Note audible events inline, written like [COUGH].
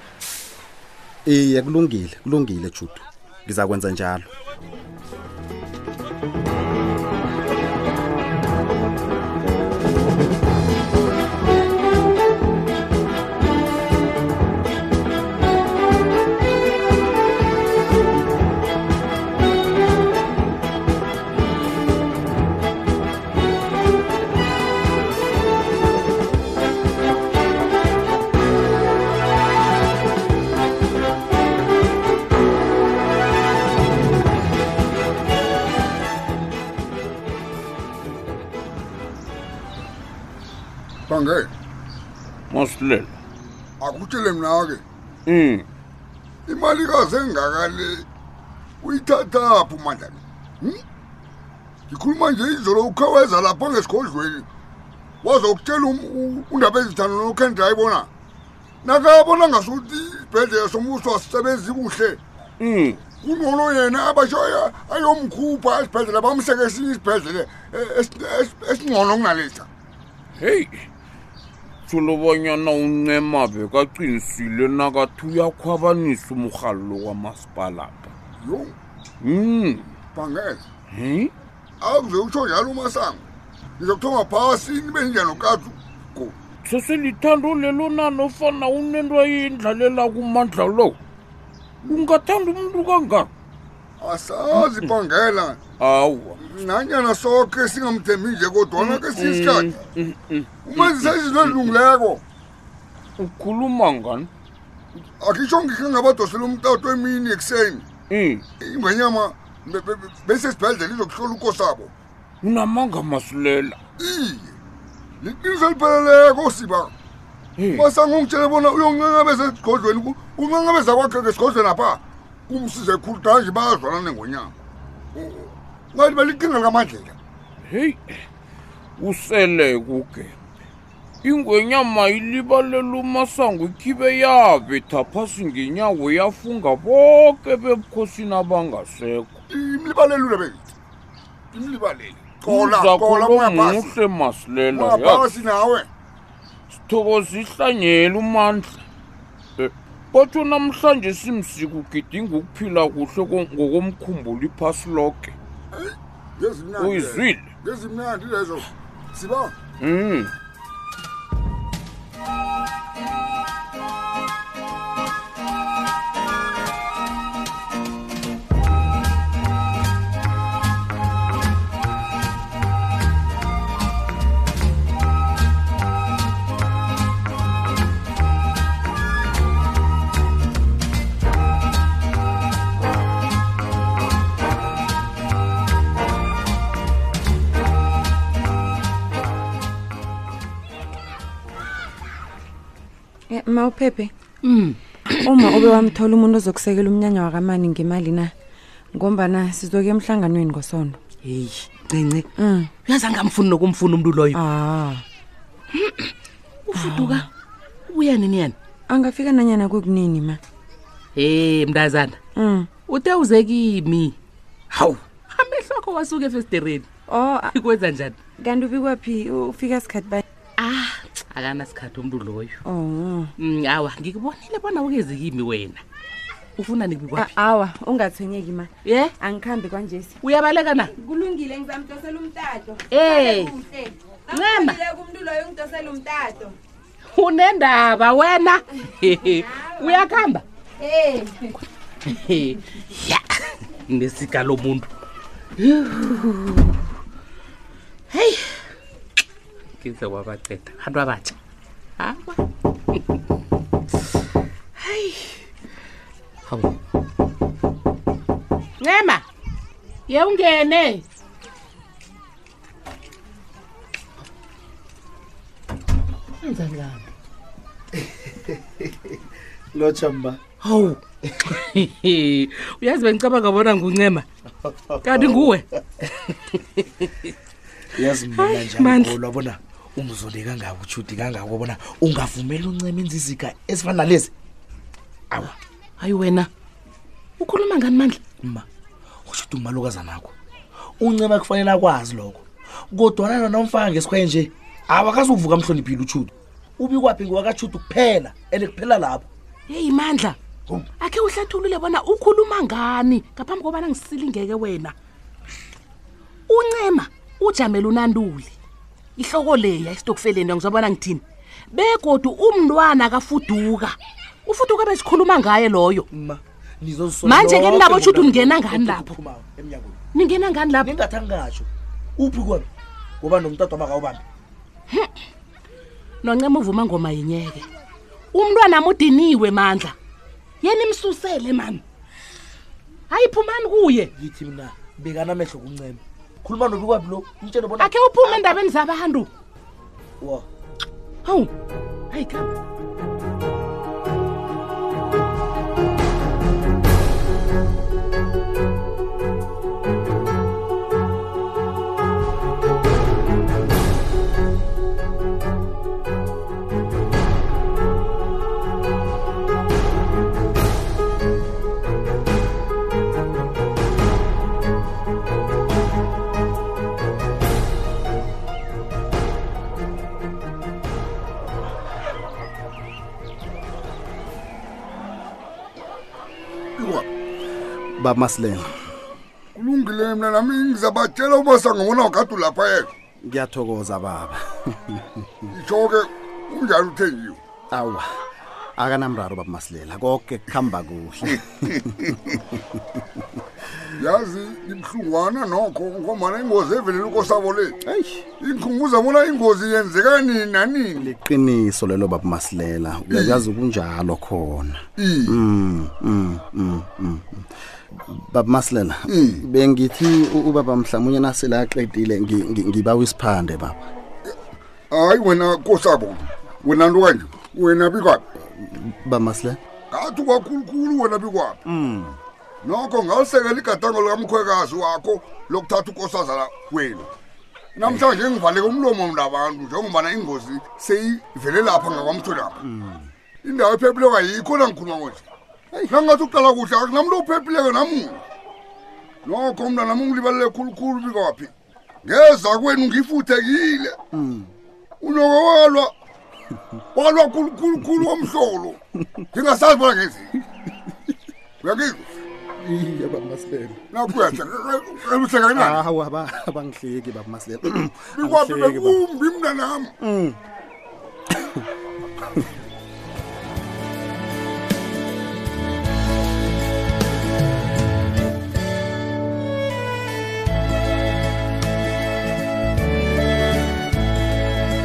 Eh, kulungile, kulungile Judu. Ngizakwenza njalo. bange masilela akutshele mna-ke um imali kasengakale uyithathaphi umandlalo Hmm? ngikhuluma nje izolo ukhaweza lapho ngesigodlweni wazokutshela um- u- undaba ezithando nokhendra bona nakabona ngasuthi isibhedlela sombuso asisebenzi kuhle um kungcono yena abasho aya- ayomkhupha esibhedlela bamseke esinye isibhedlele eh, esi- esi- esingcono kunalesa heyi tholobanyana uncema bekaqinisile nakathi uyakhwabanisa umrhallo kwamasipalapa yo um bhangele akuze utsho njalo umasango ngizokuthoma phasi nibenja nokazu go seselithando lelo na nofana unento ayindlalela e kumandla lo ungathanda umntu kangaka asazi bhangela awa nanyana soke singamthembi nje kodwana kesinye isikhathi umenzisa izinto ezilungileko ukhuluma ngani akhitsho ngikhe ngabadosela umtato emini ekuseni um ingwenyama be- be- be- besesibhedlela izokuhlola ukosabo unamanga masilela iye liqiniso elipheleleko siba Hey. masango ungitshele bona uyonqanqabeza esigodlweni ku- unqanqabeza kwakhe ngesigodlweni apha kumsize khulu kanje bayazwana nengonyama ngathi beliqinga likamandlela heyi usele kuge ingwenyama ilibalela umasango ikhibe yabetha phasi ngenyawo yafunga boke bebukhosini abangasekho imlibalelule bekithi imlibalele Qola, uzakho qola, moya phasi. lomuhle masilela Moya yazi. phasi nawe sithokoza ihlanyela umandla Eh, kodwa namhlanje simsika ugidinga ukuphila kuhle ko- ngokomkhumbulo iphasi loke ngezimnandi Uyizwile? ngezimnandi lezo siba mm. Eh, ma uphephe Mm. uma ube wamthola umuntu ozokusekela umnyanya wakamani ngemali na ngombana sizoke emhlanganweni ngosondo heyi ncinci uyazi angamfuni nokumfuna umntu loyo ah ufuduka ubuya nini yena angafika nanyana kukunini ma he mntazana Mm. uthe uze kimi hawu amehlo akho wasuka efesitereni [LAUGHS] oh a- ikwenza njani kanti ubikwaphi U- ufika sikhathi bani ah akanasikhathi umntu loyo oh Mm, awa ngikubonile bona ukeze kimi wena ufuna A- nikikwaphi awa ungathwenyeki ma Ah, ye angikhambi kwanjesi uyabaleka na kulungile ngizamdosela umtato Eh. Ncema. kumntu loyo ngidosela umtato unendaba wena [LAUGHS] uyakuhamba hey ya nesika lomuntu heyi ngize wabaceda abantu [LAUGHS] abatsha aba heyi hawu ncema ye ungene enzani kabi lotsha mba hawu uyazi bengicabanga bona nguncema kanti nguwe yazi mina Hayi, Mandla. njalolwa bona umzole kangako utshudi kangako bona ungavumeli uncema enza iziga ezifana nalezi awa hayi wena ukhuluma ngani mandla ma utshudi umalokazanakho unceba kufanele akwazi lokho kodwana nona umfaka ngesikhwaye nje awakazuvuka amhloniphile utshudu ubikwaphi ngiwakatshudu kuphela and kuphela lapho heyi mandla akhe uhlathulule bona ukhuluma ngani ngaphambi kobana ngisilingeke wena uncema ujamele unanduli ihloko leya esitokufeleni angizobona ngithini begodu umntwana kafuduka ufuduka besikhuluma ngaye loyo ma nizozisola Manje-ke lonke nabo shuthi ngomuntu ningena ngani othi lapho? uphumayo emnyangweni ningena ngani lapho ningathi angingatsho uphi kwami ngoba nomtata wamakawubambi noncema uvuma ngoma yinyeke umntwana mudiniwe mandla yena imsusele mani hayi phumani kuye ngithi mina bekanamehlo kumncema khuluma nobikwaphi lo umtshele bona akhe uphume endabeni zabantu wa hawu hayi khamba bamasilela kulungile mna nami ngizabatshela umasango wona wakade ulapha yena ngiyathokoza baba [LAUGHS] itsho-ke unjani uthenjiwe awa akanamraro babamasilela konke kuhamba kuhle yazi ibuhlungwana nokho ngomana ingozi evelela ukosabo lethu eyi ingikhumbuza bona ingozi yenzeka nini nanini liqiniso lelo babamasilela uyayazi kunjalo khona Iye. Mm, mm, mm, mm. babamasilela bengithi u- ubaba mhlawumunye nasele aqedile ngi- ngi- ngibawa isiphande baba hayi wena kosabo wena nto kanje wena bikwaphi babamasilela ngathi kwakhulukhulu wena bikwaphi nokho ngalisekela igadango likamkhwekazi wakho lokuthatha ukosazana wenu namhlanje ngivaleke umlomo mnabantu njengobana ingozi seyivele lapha ngakwamtholapha indawo ephephileko ayikho nangikhuluma konje nangingathi ukuqala kuhle akunamntu ophephileko namunye nokho mna nami ungilibalele khulukhulu bikwaphi ngeza kwenu ngifuthekile unyoko walwa walwa khulukhulukhulu omhlolo ngingasazi bona ngenzini uyangizwa iye babamasilela nakuyahlekana awa ba- abangihleki [CLEARS THROAT] babamasilela bikwaphi Angihleki, baba. bekumbi mna nami